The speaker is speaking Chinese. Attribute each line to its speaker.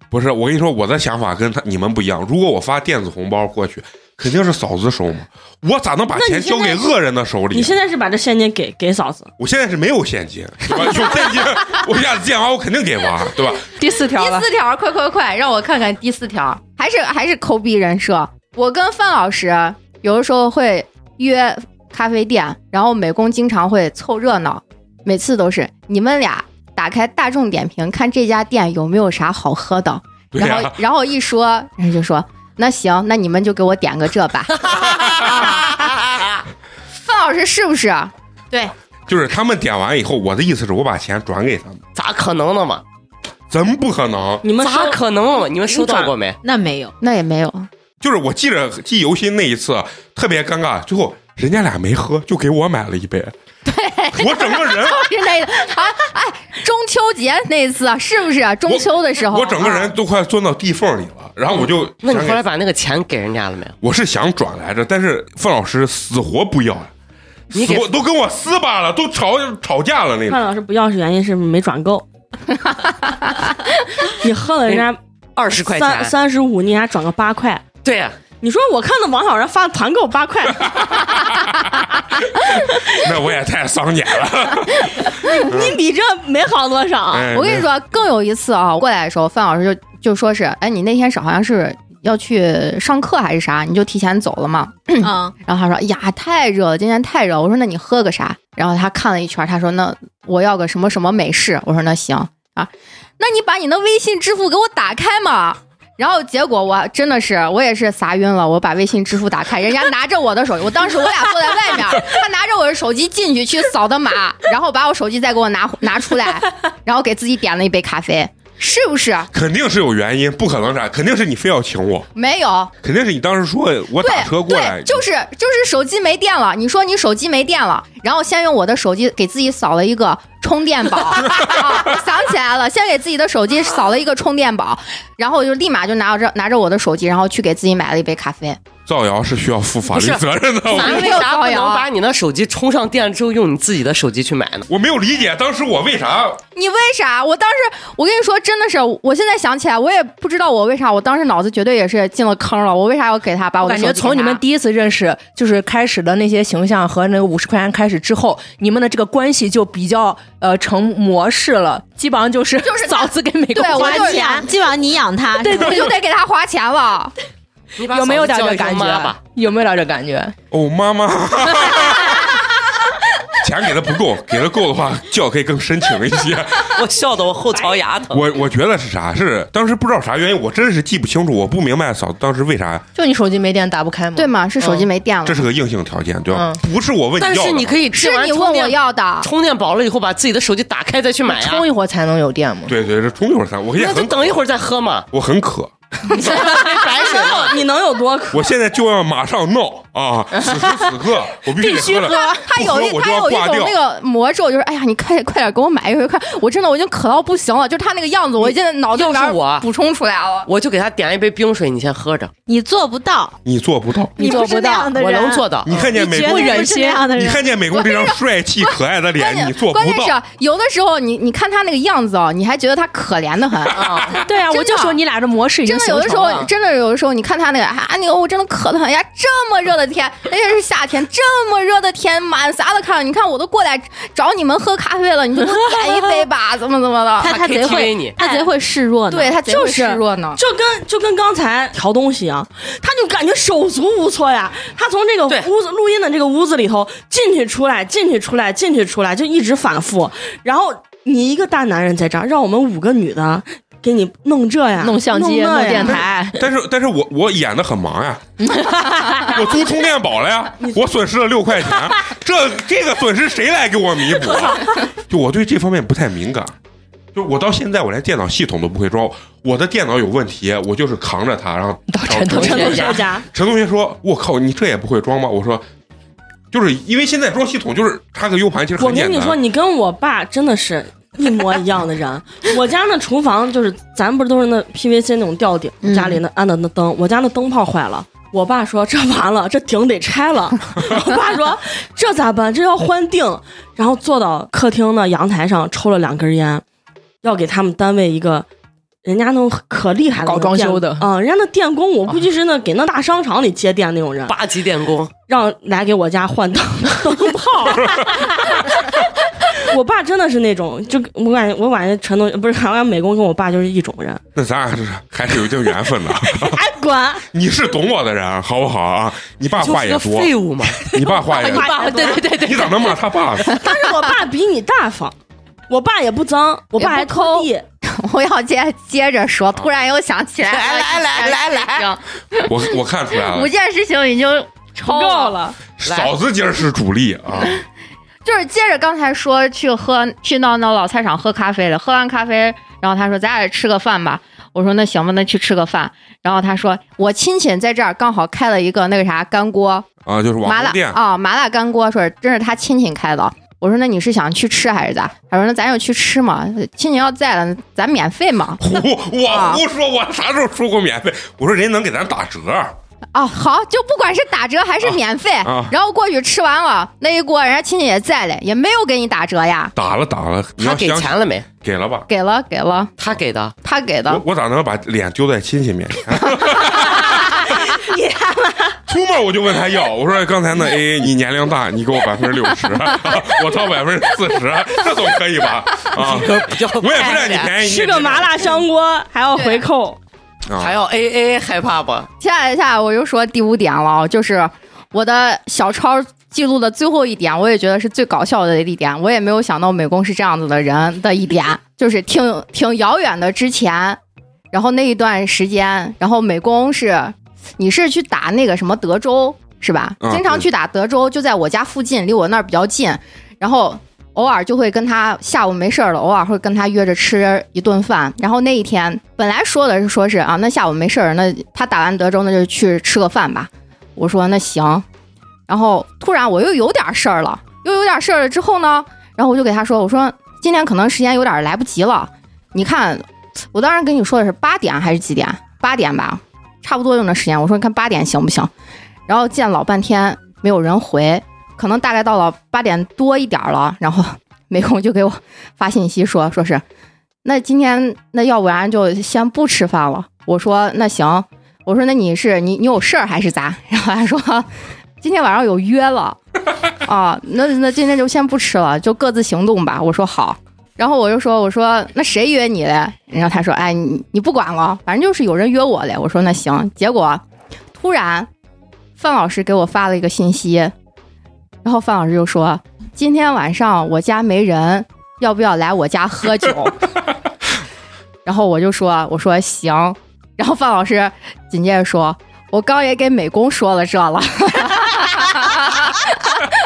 Speaker 1: 不是，我跟你说，我的想法跟他你们不一样。如果我发电子红包过去，肯定是嫂子收嘛，我咋能把
Speaker 2: 那
Speaker 1: 钱
Speaker 2: 你
Speaker 1: 交
Speaker 2: 现
Speaker 1: 给
Speaker 2: 在
Speaker 1: 恶人的手里？啊
Speaker 2: 你现在是把这现金给给嫂子，
Speaker 1: 我现在是没有现金，对吧？有现金，我下次见娃我肯定给娃，对吧？
Speaker 3: 第四条了
Speaker 4: 第，四条，快快快，让我看看第四条，还是还是抠逼人设。我跟范老师有的时候会约咖啡店，然后美工经常会凑热闹，每次都是你们俩打开大众点评看这家店有没有啥好喝的，
Speaker 1: 对啊
Speaker 4: 然
Speaker 1: 呀、
Speaker 4: 后然后一说，人就说那行，那你们就给我点个这 吧。范老师是不是？
Speaker 1: 就是他们点完以后，我的意思是我把钱转给他们，
Speaker 5: 咋可能呢嘛？
Speaker 1: 怎么不可能？
Speaker 2: 你们
Speaker 5: 咋
Speaker 2: 说
Speaker 5: 可能呢嘛？你们收到过没？
Speaker 6: 那没有，
Speaker 4: 那也没有，
Speaker 1: 就是我记着记忆犹新那一次特别尴尬，最后人家俩没喝，就给我买了一杯，对我整个人。
Speaker 4: 是那个啊，哎，中秋节那次是不是中秋的时候？
Speaker 1: 我整个
Speaker 4: 啊
Speaker 1: 人都快钻到地缝里了。然后我就
Speaker 5: 那你
Speaker 1: 想给
Speaker 5: 后来把那个钱给人家了没有？
Speaker 1: 我是想转来着，但是范老师死活不要呀，
Speaker 5: 你
Speaker 1: 死
Speaker 5: 给
Speaker 1: 活都跟我撕巴了，都吵吵架了那
Speaker 2: 范
Speaker 1: 种。
Speaker 2: 老师不要是原因是没转 够，你喝了人家
Speaker 5: 二十块
Speaker 2: 三
Speaker 5: 钱，
Speaker 2: 三十五，你还转个八块。
Speaker 5: 对啊呀、
Speaker 2: 你说我看到王小然发团购八块，
Speaker 1: 那我也太丧眼了。
Speaker 2: 你比这没好多少。
Speaker 1: 哎
Speaker 4: 啊我跟你，说，更有一次啊，过来的时候，范老师就就说是，哎，你那天是好像是要去上课还是啥，你就提前走了嘛。
Speaker 6: 啊，
Speaker 4: 然后他说，哎呀，太热了，今天太热了。我说，那你喝个啥？然后他看了一圈，他说，那我要个什么什么美式。我说，那行啊，那你把你的微信支付给我打开嘛。然后结果我真的是我也是撒晕了，我把微信支付打开，人家拿着我的手机，我当时我俩坐在外面，他拿着我的手机进去去扫的码，然后把我手机再给我拿拿出来，然后给自己点了一杯咖啡，是不是？
Speaker 1: 肯定是有原因，不可能啥，肯定是你非要请我，
Speaker 4: 没有，
Speaker 1: 肯定是你当时说我
Speaker 4: 对
Speaker 1: 打车过来，
Speaker 4: 对，就是就是手机没电了。你说你手机没电了，然后先用我的手机给自己扫了一个充电宝， 啊、想起来了，先给自己的手机扫了一个充电宝，然后我就立马就拿着拿着我的手机，然后去给自己买了一杯咖啡。
Speaker 1: 造谣是需要负法律
Speaker 5: 不是
Speaker 1: 责任的。 我
Speaker 5: 咱
Speaker 4: 没
Speaker 5: 为
Speaker 4: 有
Speaker 5: 啥
Speaker 4: 造
Speaker 5: 不能
Speaker 4: 谣
Speaker 5: 把你的手机充上电之后用你自己的手机去买呢？
Speaker 1: 我没有理解当时我为啥
Speaker 4: 你为啥？我当时我跟你说，真的是，我现在想起来，我也不知道我为啥，我当时脑子绝对也是进了坑了。我为啥要给他把
Speaker 3: 我
Speaker 4: 我的
Speaker 3: 感
Speaker 4: 手机
Speaker 3: 觉从你们第一次认识，就是开始的那些形象和那个五十块钱开始之后，你们的这个关系就比较呃成模式了，基本上就是
Speaker 4: 就是他
Speaker 3: 嫂子给美工
Speaker 4: 对我
Speaker 3: 花
Speaker 4: 就是
Speaker 3: 钱。
Speaker 6: 养基本上你养它，
Speaker 4: 给他，我就得给他花钱了。
Speaker 1: 嗯
Speaker 5: 你把
Speaker 3: 有没有点
Speaker 5: 嫂
Speaker 3: 这
Speaker 5: 子叫
Speaker 3: 个
Speaker 5: 一声
Speaker 3: 感
Speaker 5: 妈吧
Speaker 3: 觉？？有没有点这感觉？
Speaker 1: 哦妈妈， 钱给的不够，给的够的话叫可以更深情一些。
Speaker 5: 我笑得我后槽牙疼。
Speaker 1: 我我觉得是啥？是当时不知道啥原因，我真是记不清楚，我不明白嫂子当时为啥，
Speaker 3: 就你手机没电打不开吗？
Speaker 4: 对吗？是手机没电了，
Speaker 1: 这是个硬性条件，对吧？
Speaker 3: 嗯
Speaker 1: 不是我问你
Speaker 5: 但
Speaker 1: 要的
Speaker 5: 是
Speaker 1: 嘛，
Speaker 5: 你可以吃
Speaker 4: 是
Speaker 5: 完
Speaker 4: 你
Speaker 5: 充
Speaker 4: 问
Speaker 5: 电
Speaker 4: 我要的。
Speaker 5: 充电饱了以后，把自己的手机打开再去买呀、
Speaker 3: 充一会儿才能有电吗？
Speaker 1: 对对，这冲一会儿才，我也
Speaker 5: 那就
Speaker 1: 很，。
Speaker 5: 等一会儿再喝嘛
Speaker 1: 我很渴，
Speaker 5: 白水嘛，
Speaker 2: 你能有多渴？
Speaker 1: 我现在就要马上闹啊！此时此刻我必须得喝了，
Speaker 4: 啊 他
Speaker 1: 不
Speaker 4: 有一
Speaker 1: 我就
Speaker 4: 他
Speaker 1: 要
Speaker 4: 有一
Speaker 1: 挂
Speaker 4: 种
Speaker 1: 掉
Speaker 4: 那。个魔咒，就是哎呀，你快快点给我买一个，快！我真的我已经渴到不行了，就是他那个样子，我已经脑子里
Speaker 5: 要是我
Speaker 4: 边补充出来了。
Speaker 5: 我就给他点一杯冰水，你先喝着。
Speaker 6: 你做不到，
Speaker 1: 你做不到，
Speaker 3: 你做
Speaker 6: 不
Speaker 3: 不
Speaker 6: 是那
Speaker 3: 到
Speaker 6: 样，的
Speaker 5: 我
Speaker 6: 人，
Speaker 5: 能做到，
Speaker 1: 你看见
Speaker 6: 你
Speaker 1: 美
Speaker 6: 绝
Speaker 1: 工，
Speaker 6: 对不是那样的
Speaker 1: 你
Speaker 6: 人。
Speaker 1: 看见美工这张帅气可爱的
Speaker 4: 关
Speaker 1: 脸，
Speaker 4: 键
Speaker 1: 你做不
Speaker 4: 关键
Speaker 1: 到
Speaker 4: 是。啊有的时候你你看他那个样子哦，你还觉得他可怜的很。
Speaker 3: 对啊，
Speaker 4: 真的
Speaker 3: 我就说你俩这模式已经
Speaker 4: 真的
Speaker 3: 形
Speaker 4: 有的时
Speaker 3: 成
Speaker 4: 候，
Speaker 3: 了。
Speaker 4: 真的有的时候，你看他那个啊，那个我真的渴得很呀！这么热的天，而且是夏天，这么热的天，满啥都看。你看我都过来找你们喝咖啡了，你就 给我点一杯吧，怎么怎么的？
Speaker 6: 他他贼
Speaker 5: KTV
Speaker 6: 会
Speaker 5: 你，
Speaker 6: 他贼会示弱呢。
Speaker 4: 对他贼会
Speaker 2: 哎就是
Speaker 4: 示弱呢。
Speaker 2: 就跟就跟刚才调东西一样，他就感觉手足无措呀。他从这个
Speaker 5: 对
Speaker 2: 屋子录音的这个屋子里头进去出来，进去出来，进去出来，就一直反复。然后你一个大男人在这儿，让我们五个女的给你弄这呀，
Speaker 3: 弄相机、
Speaker 2: 弄那
Speaker 3: 弄
Speaker 2: 呀
Speaker 3: 电台，
Speaker 1: 但是，但是我我演的很忙呀，我租充电宝了呀，我损失了六块钱，这这个损失谁来给我弥补啊？就我对这方面不太敏感，就我到现在我连电脑系统都不会装，我的电脑有问题，我就是扛着它，然后
Speaker 3: 到
Speaker 1: 找
Speaker 3: 陈同
Speaker 2: 陈
Speaker 3: 学
Speaker 2: 同
Speaker 3: 家
Speaker 2: 学家，
Speaker 1: 陈同学说：“我靠，你这也不会装吗？”我说：“就是因为现在装系统就是插个 U 盘，其实
Speaker 2: 我
Speaker 1: 很简
Speaker 2: 跟
Speaker 1: 单。
Speaker 2: 你说，你跟我爸真的是一模一样的人。我家那厨房就是，咱不是都是那 PVC 那种吊顶，家里那安的那灯，我家那灯泡坏了。我爸说这完了，这顶得拆了。我爸说这咋办？这要换顶。然后坐到客厅的阳台上抽了两根烟，要给他们单位一个。人家那可厉害了，
Speaker 3: 搞装修的
Speaker 2: 啊、人家那电工，我估计是那给那大商场里接电那种人，
Speaker 5: 八级电工，
Speaker 2: 让来给我家换灯 灯泡。我爸真的是那种，就我感觉我感觉陈东不是，好像美工跟我爸就是一种 人。
Speaker 1: 那咱俩是还是有一定缘分的。
Speaker 2: 哎，管
Speaker 1: 你是懂我的人，好不好啊？你爸
Speaker 5: 就
Speaker 1: 话
Speaker 5: 是
Speaker 1: 也
Speaker 5: 个
Speaker 1: 多，
Speaker 5: 废物嘛。
Speaker 1: 你爸话也多，
Speaker 2: 爸，对对对 对。
Speaker 1: 你咋能骂他爸呢？
Speaker 2: 但是我爸比你大方，我爸也不脏，我爸还
Speaker 4: 也不抠
Speaker 2: 拖地。
Speaker 4: 我要接接着说，突然又想起来，
Speaker 5: 来来来来
Speaker 4: 来，
Speaker 1: 我我看出来
Speaker 4: 五
Speaker 1: 了，
Speaker 4: 件事情已经超
Speaker 2: 够，了，
Speaker 1: 嫂子今儿是主力啊！
Speaker 4: 就是接着刚才说去喝去到那老菜场喝咖啡了，喝完咖啡，然后他说咱俩吃个饭吧，我说那行吧，那去吃个饭。然后他说我亲戚在这儿刚好开了一个那个啥干锅，
Speaker 1: 啊，就是网
Speaker 4: 麻辣
Speaker 1: 红店，
Speaker 4: 啊、麻辣干锅，说真是他亲戚开的。我说那你是想去吃还是咋？他说那咱就去吃嘛，亲戚要在了，咱免费嘛。
Speaker 1: 胡我胡说，我啥时候说过免费？我说人家能给咱打折，
Speaker 4: 啊，好，就不管是打折还是免费，
Speaker 1: 啊
Speaker 4: 然后过去吃完了那一锅，人家亲戚也在嘞，也没有给你打折呀，
Speaker 1: 打了打了， 你
Speaker 5: 他
Speaker 1: 要
Speaker 5: 给
Speaker 1: 相信
Speaker 5: 钱了没？
Speaker 1: 给了吧？
Speaker 4: 给了给了，
Speaker 5: 他给的，
Speaker 4: 他给的
Speaker 1: 我。我咋能把脸丢在亲戚面前？ 出门我就问他要，我说刚才那 A A 你年龄大，你给我百分之六十，啊 我掏百分之四十，啊这总可以吧？啊，
Speaker 5: 比较
Speaker 1: 我也不 占你便宜，
Speaker 2: 吃个麻辣香锅还要回扣，
Speaker 5: 还要 A A 害怕不？
Speaker 4: 下一下我就说第五点了啊，就是我的小抄记录的最后一点，我也觉得是最搞笑的一点。我也没有想到美工是这样子的人的一点，就是挺 挺遥远的之前，然后那一段时间，然后美工是你是去打那个什么德州是吧？
Speaker 1: 嗯
Speaker 4: 经常
Speaker 1: 对
Speaker 4: 去打德州，就在我家附近，离我那儿比较近，然后。偶尔就会跟他下午没事儿了，偶尔会跟他约着吃一顿饭。然后那一天本来说的是说是啊，那下午没事儿，那他打完德州那就去吃个饭吧。我说那行。然后突然我又有点事儿了，又有点事儿了之后呢，然后我就给他说，我说今天可能时间有点来不及了，你看我当时跟你说的是八点还是几点？八点吧，差不多用的时间。我说你看八点行不行？然后见老半天没有人回，可能大概到了八点多一点儿了，然后 美工就给我发信息说，说是那今天那要不然就先不吃饭了。我说那行，我说那你是你你有事儿还是咋？ 然后他说今天晚上有约了啊，那那今天就先不吃了，就各自行动吧。我说好。然后我就说，我说那谁约你嘞？然后他说，哎，你你不管了，反正就是有人约我嘞。我说那行。结果突然范老师给我发了一个信息，然后范老师就说：“今天晚上我家没人，要不要来我家喝酒？” 然后我就说：“我说行。”然后范老师紧接着说：“我刚也给美工说了这了。